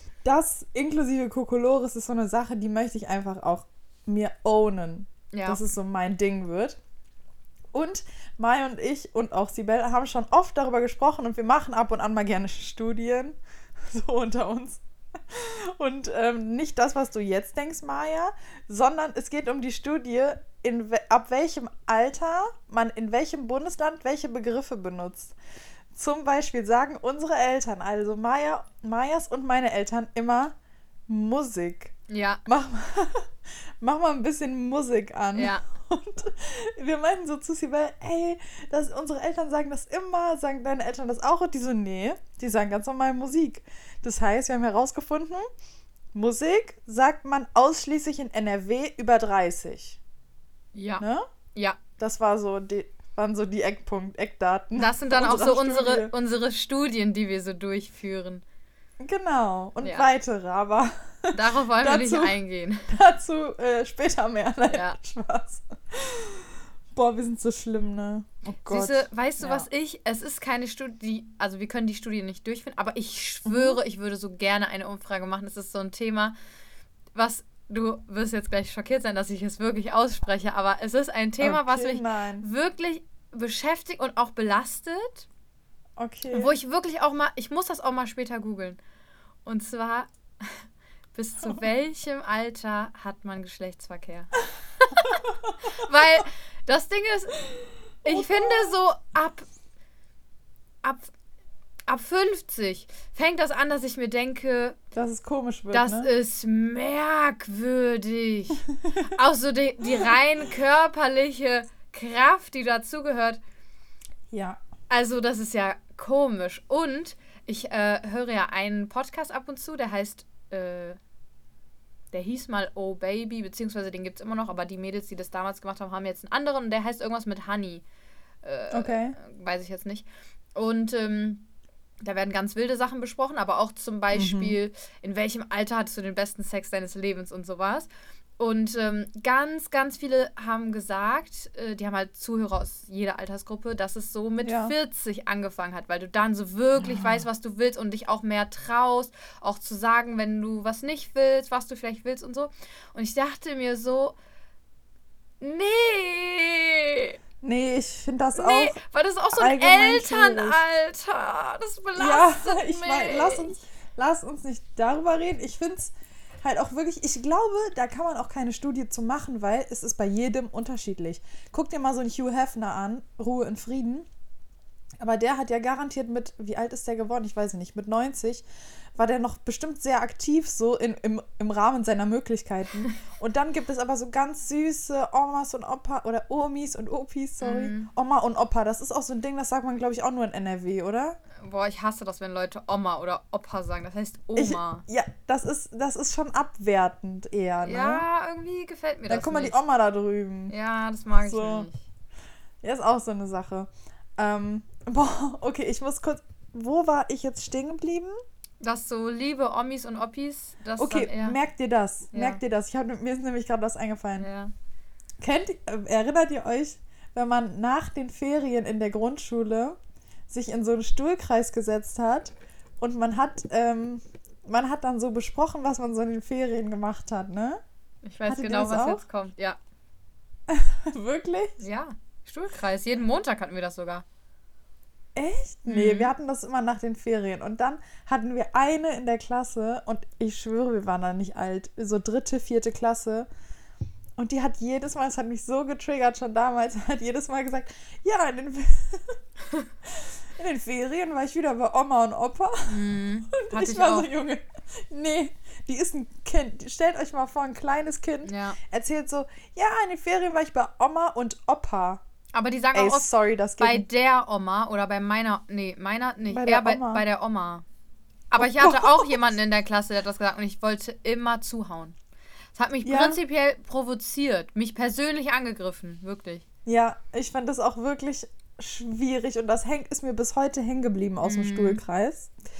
Das inklusive Kokolores ist so eine Sache, die möchte ich einfach auch mir ownen. Ja. dass es so mein Ding wird. Und Mai und ich und auch Sibel haben schon oft darüber gesprochen und wir machen ab und an mal gerne Studien, so unter uns. Und ähm, nicht das, was du jetzt denkst, Maja, sondern es geht um die Studie, in we ab welchem Alter man in welchem Bundesland welche Begriffe benutzt. Zum Beispiel sagen unsere Eltern, also Maja, Majas und meine Eltern, immer Musik. Ja, Mach mal, mach mal ein bisschen Musik an. ja. Und wir meinten so zu Sibel, ey, das, unsere Eltern sagen das immer, sagen deine Eltern das auch? Und die so, nee, die sagen ganz normal Musik. Das heißt, wir haben herausgefunden, Musik sagt man ausschließlich in NRW über 30. Ja. Ne? Ja. Das war so die, waren so die Eckpunkt, Eckdaten. Das sind dann auch so unserer unsere, Studie. unsere Studien, die wir so durchführen. Genau. Und Ja. weitere, aber Darauf wollen wir nicht Dazu- eingehen. dazu äh, später mehr. Nein, Ja. Spaß. Boah, wir sind so schlimm, ne? Oh Gott. Siehste, weißt du, Ja. was ich? Es ist keine Studie, also wir können die Studie nicht durchführen, aber ich schwöre, Mhm. ich würde so gerne eine Umfrage machen. Es ist so ein Thema, was du wirst jetzt gleich schockiert sein, dass ich es wirklich ausspreche, aber es ist ein Thema, was Okay, mich Nein. wirklich beschäftigt und auch belastet. Okay. Wo ich wirklich auch mal, ich muss das auch mal später googeln. Und zwar, bis zu welchem Alter hat man Geschlechtsverkehr? Weil das Ding ist, ich Oh finde so ab, ab, ab 50 fängt das an, dass ich mir denke, dass es komisch wird, das ne? ist merkwürdig. auch so die, die rein körperliche Kraft, die dazugehört. Ja. Also, das ist ja komisch. Und ich äh, höre ja einen Podcast ab und zu, der heißt, äh, der hieß mal Oh Baby, beziehungsweise den gibt es immer noch, aber die Mädels, die das damals gemacht haben, haben jetzt einen anderen und der heißt irgendwas mit Honey. Äh, Okay. Weiß ich jetzt nicht. Und ähm, da werden ganz wilde Sachen besprochen, aber auch zum Beispiel, in welchem Alter hattest du den besten Sex deines Lebens und sowas. Und ähm, ganz, ganz viele haben gesagt, äh, die haben halt Zuhörer aus jeder Altersgruppe, dass es so mit Ja. 40 angefangen hat, weil du dann so wirklich Ja. weißt, was du willst und dich auch mehr traust, auch zu sagen, wenn du was nicht willst, was du vielleicht willst und so. Und ich dachte mir so, nee, Nee, ich finde das nee, auch. weil das ist auch so ein. Elternalter. Das Ja, belastet ich mich. meine, lass uns, lass uns nicht darüber reden. Ich finde es halt auch wirklich, ich glaube, da kann man auch keine Studie zu machen, weil es ist bei jedem unterschiedlich. Guck dir mal so einen Hugh Hefner an, Ruhe in Frieden. Aber der hat ja garantiert mit, wie alt ist der geworden? Ich weiß nicht, mit 90 war der noch bestimmt sehr aktiv so in, im, im Rahmen seiner Möglichkeiten. Und dann gibt es aber so ganz süße Omas und Opa oder Omis und Opis, sorry. Mhm. Oma und Opa, das ist auch so ein Ding, das sagt man, glaube ich, auch nur in NRW, oder? Boah, ich hasse das, wenn Leute Oma oder Opa sagen. Das heißt Ich, Oma. ja, das ist, das ist schon abwertend eher, ne? Ja, irgendwie gefällt mir Dann das guck mal die Oma da drüben. Ja, das mag So. ich nicht. Ja, ist auch so eine Sache. Ähm, boah, okay, ich muss kurz. Wo war ich jetzt stehen geblieben? Dass so liebe Omis und Oppis, das Okay, dann eher... merkt ihr das? Ja. Merkt ihr das? Ich hab, mir ist nämlich gerade was eingefallen. Ja. Kennt, äh, erinnert ihr euch, wenn man nach den Ferien in der Grundschule sich in so einen Stuhlkreis gesetzt hat und man hat, ähm, man hat dann so besprochen, was man so in den Ferien gemacht hat, ne? Ich weiß Hattet genau, was auch? jetzt kommt. Ja. Wirklich? Ja. Stuhlkreis. Jeden Montag hatten wir das sogar. Echt? Nee, Mhm. wir hatten das immer nach den Ferien. Und dann hatten wir eine in der Klasse und ich schwöre, wir waren da nicht alt, so dritte, vierte Klasse. Und die hat jedes Mal, es hat mich so getriggert schon damals, hat jedes Mal gesagt, ja, in den, in den Ferien war ich wieder bei Oma und Opa. Mhm. Und ich ich war auch. so, Junge, nee, die ist ein Kind. Stellt euch mal vor, ein kleines Kind Ja. erzählt so, ja, in den Ferien war ich bei Oma und Opa. Aber die sagen Ey, auch oft sorry, das bei geht der Oma oder bei meiner... Nee, meiner nicht. Bei Bei der eher bei, Oma. bei der Oma. Aber Oh ich hatte Gott. auch jemanden in der Klasse, der hat das gesagt und ich wollte immer zuhauen. Es hat mich Ja. prinzipiell provoziert. Mich persönlich angegriffen. Wirklich. Ja, ich fand das auch wirklich schwierig und das hängt, ist mir bis heute hängen geblieben aus dem Mhm. Stuhlkreis.